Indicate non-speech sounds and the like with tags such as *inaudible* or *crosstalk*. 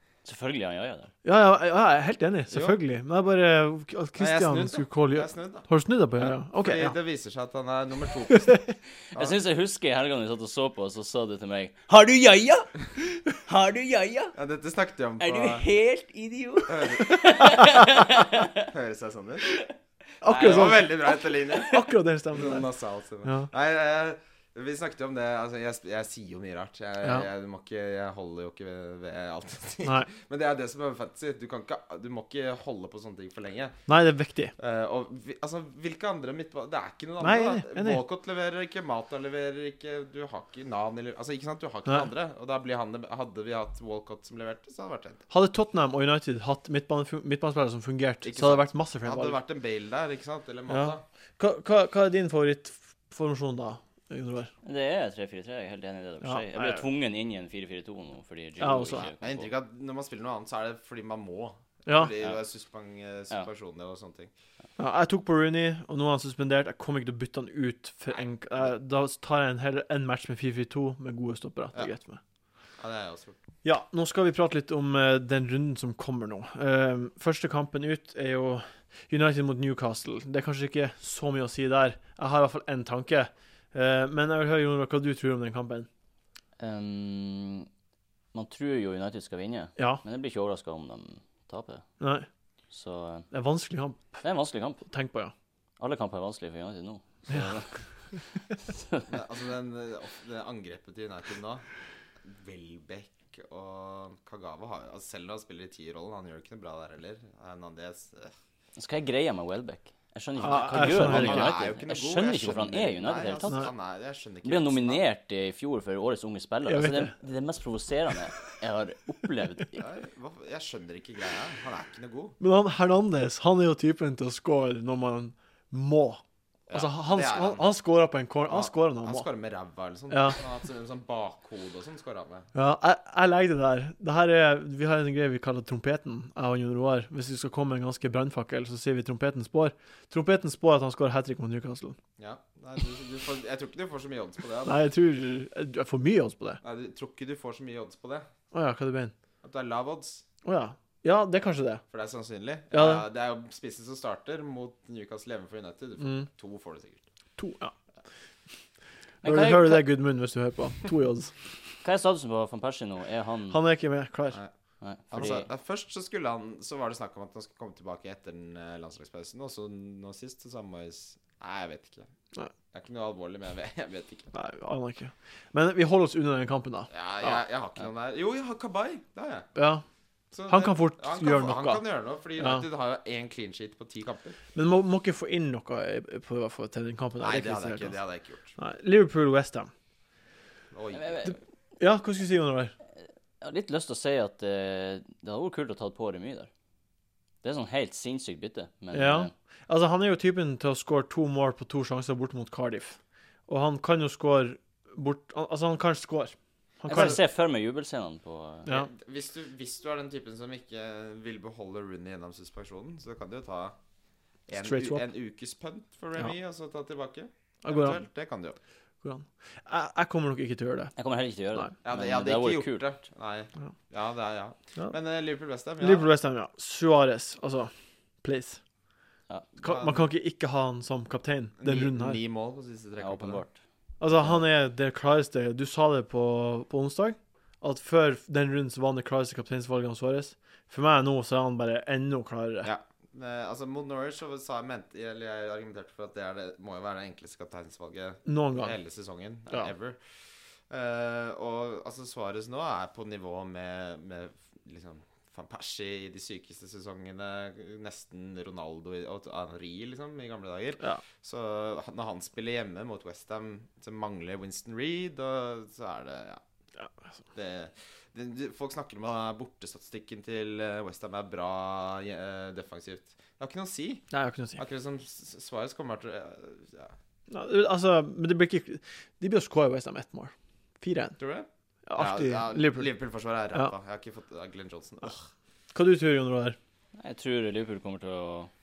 Selvfølgelig er han jaja der. Ja ja, ja, jeg er helt enig. Selvfølgelig. Men jeg bare At snudd, da. Christian skulle calle Det ja. er snudd, da. Har du snudd deg på ja? ja. OK. Fordi Ja. det viser seg at han er nummer to. på *laughs* snitt. Jeg syns jeg husker i helgene vi satt og så på, så sa du til meg Har du jaja? Har du jaja? Ja, dette snakket vi om på Er du *laughs* helt idiot? Hører seg sånn ut? Det Akkurat var sånn. *laughs* veldig bra etter linje. Akkurat den stemmen der. Sånn nasal stemme. Ja. Nei, eh, Vi snakket jo om det altså, jeg, jeg sier jo mye rart. Jeg, Ja. jeg, du må ikke, jeg holder jo ikke ved, ved alt. jeg sier. Nei. Men det er det som er med fantasy. Du, kan ikke, du må ikke holde på sånne ting for lenge. Nei, det er viktig. Eh, og vi, altså, hvilke andre midtbaner Det er ikke noen Nei, andre. enig, da. enig. Walcott leverer ikke, Mata leverer ikke, du har ikke Nan eller Altså, ikke sant, du har ikke Nei. noen andre. Og da blir han Hadde vi hatt Walcott som leverte, så hadde det vært en. Hadde Tottenham og United hatt midtbane- midtbanespillere som fungerte, Ikke så hadde det sant? vært masse flere Hadde det valg. vært en Bale der, ikke sant, eller Mata Ja. Hva, hva, hva er din favorittformasjon, da? Gunnar? Det er 3-4-3. Jeg er helt enig i det dere Ja, sier. Jeg nei, ble jeg- tvungen inn i en 4-4-2 nå fordi Gio Ja, også, ja. Jeg har inntrykk av at når man spiller noe annet, så er det fordi man må. Ja. Fordi Ja. det er suspang, eh, suspensjoner og sånne ting. ja. Jeg tok på Rooney, og nå er han suspendert. Jeg kommer ikke til å bytte han ut. For en, eh, da tar jeg en, heller en match med 4-4-2 med gode stoppere. Det Ja. er greit for meg. Ja, det er jeg også gjort. Ja, nå skal vi prate litt om eh, den runden som kommer nå. Eh, første kampen ut er jo United mot Newcastle. Det er kanskje ikke så mye å si der. Jeg har i hvert fall én tanke. Eh, men jeg vil høre Jon, Roar, hva du tror om den kampen. Um, man tror jo United skal vinne, Ja. men jeg blir ikke overraska om de taper. Nei. Så eh, Det er en vanskelig kamp det er en vanskelig kamp. å tenke på, ja. Alle kamper er vanskelige for United nå. Så, Men, altså, den, eh, off- det angrepet til United nå Welbeck og Kagawa har altså, Selv når han spiller i tierrollen, han gjør ikke noe bra der heller. Hernandez eh, så hva er greia med Welbeck? Jeg skjønner ikke. Ja, Hva jeg gjør skjønner han i ikke. er jo United? noe god. Jeg skjønner ikke hvorfor han er i United i Nei, det hele tatt. altså, han er, jeg skjønner ikke Ble han hvem som er- nominert i fjor for årets unge spiller. Jeg Altså, vet det, er det mest provoserende jeg har *laughs* opplevd. Ja, hva- Jeg skjønner ikke greia. Han er ikke noe god. Men han Hernandez han er jo typen til å score når man må. Altså, han, det er han. han. han, scorer på en corner. Han scorer når han, han må. scorer med ræva eller sånn. Ja. Han har hatt sånn, sånn bakhode og sånn. Scorer han med. Ja, jeg, jeg legger det der. Det her er, vi har en greie vi kaller trompeten. Jeg og Jon Roar. Hvis vi skal komme med en ganske brannfakkel, så sier vi trompeten spår. Trompeten spår at han skårer hat trick mot Newcastle. Ja. Nei, du, du får, jeg tror ikke du får så mye odds på det. Altså. Nei, jeg tror Jeg får mye odds på det. Nei, du tror ikke du får så mye odds på det. Å ja, hva er det mener? At det er lav odds. Å ja. Ja, det er kanskje det. For det er sannsynlig. Ja, Ja, det- det er jo spissen som starter mot Newcastle hjemme for United. Du får, Mm. To får du sikkert. To, ja. Men Hører, hva, hører du det, er, Gudmund, hvis du hører på? To i odds. hva er statusen på van Persie nå? Er han, Han er ikke med. Klar. Nei. Nei, Han fordi, sa, ja, Altså, først så skulle han Så var det snakk om at han skulle komme tilbake etter den eh, landslagspausen, og så nå sist så sa Moyes Nei, jeg vet ikke. Nei. Det er ikke noe alvorlig, men jeg vet, *laughs* jeg vet ikke. Nei, vi aner ikke. Men vi holder oss unna den kampen, da. Ja, jeg, jeg har ikke noen der. Jo, jeg har Kabay. Det har jeg. Ja. Så Han det- kan fort han gjøre få- Han noe. kan gjøre noe, fordi Ja. United har jo én clean sheet på ti kamper. Men må, må ikke få inn noe i- på, på, til den kampen. der. Nei, er det hadde kritisert, jeg ikke, det hadde jeg ikke gjort. altså. Nei. Liverpool-Westham. Oi. jeg, jeg, jeg, Ja, hva skal vi si, Jon Roar? har litt lyst til å si at eh, det hadde vært kult å ta på remis der. Det er sånn helt sinnssykt bytte, men Ja. eh, Altså, han er jo typen til å score to mål på to sjanser borte mot Cardiff. Og han kan jo score bort han- Altså, han kan score. Han jeg kan, bare ser for meg jubelscenene på eh, ja. Hvis, du, hvis du er den typen som ikke vil beholde Rooney gjennom suspensjonen, så kan du jo ta en, Straight u, swap. en ukes punt for Remy, og så ta tilbake. Det går an. Eventuelt. Det kan du jo. Går an. Jeg, jeg kommer nok ikke til å gjøre det. Jeg kommer heller ikke til å gjøre det. Ja, det, men jeg hadde hadde ikke vært gjort det. Nei. Ja. Ja, det er ja. Ja. Men eh, Liverpool Westham, ja. Liverpool Westham, ja. Suárez, altså. Please. Ja. Ka- man kan ikke ikke ha han som kaptein den Ni- runden her. Ni mål på siste tre Ja, kampene. åpenbart. Altså, han er det klareste Du sa det på, på onsdag, at før den runden så var han det klareste kapteinsvalget av Suárez. For meg nå så er han bare enda klarere. Ja. Men, Altså, mot Norwich så sa jeg, mente, eller jeg argumenterte for at det, er det må jo være det enkleste kapteinsvalget Noen gang. hele sesongen. Ja. Ever. Eh, og altså, Suárez nå er på nivå med, med liksom Van Persie i de sykeste sesongene. Nesten Ronaldo i- og Henri, liksom, i gamle dager. Ja. Så han- når han spiller hjemme mot Westham, så mangler Winston Reed, og så er det Ja. Ja, det, det, det- folk snakker om at bortestatistikken til Westham er bra eh, defensivt. Det har ikke noe å si. Nei, jeg har ikke noe å si. Akkurat som Suárez kommer til å ja, Ja, altså, men det blir ikke De blir å score Westham ett mål. 4-1. Tror du det? Alltid ja, ja, Liverpool. Liverpool-forsvaret er ræva. Jeg har ikke fått ja, Glenn Johnson. Åh. Hva du tror Jon Roar? Jeg tror Liverpool kommer til å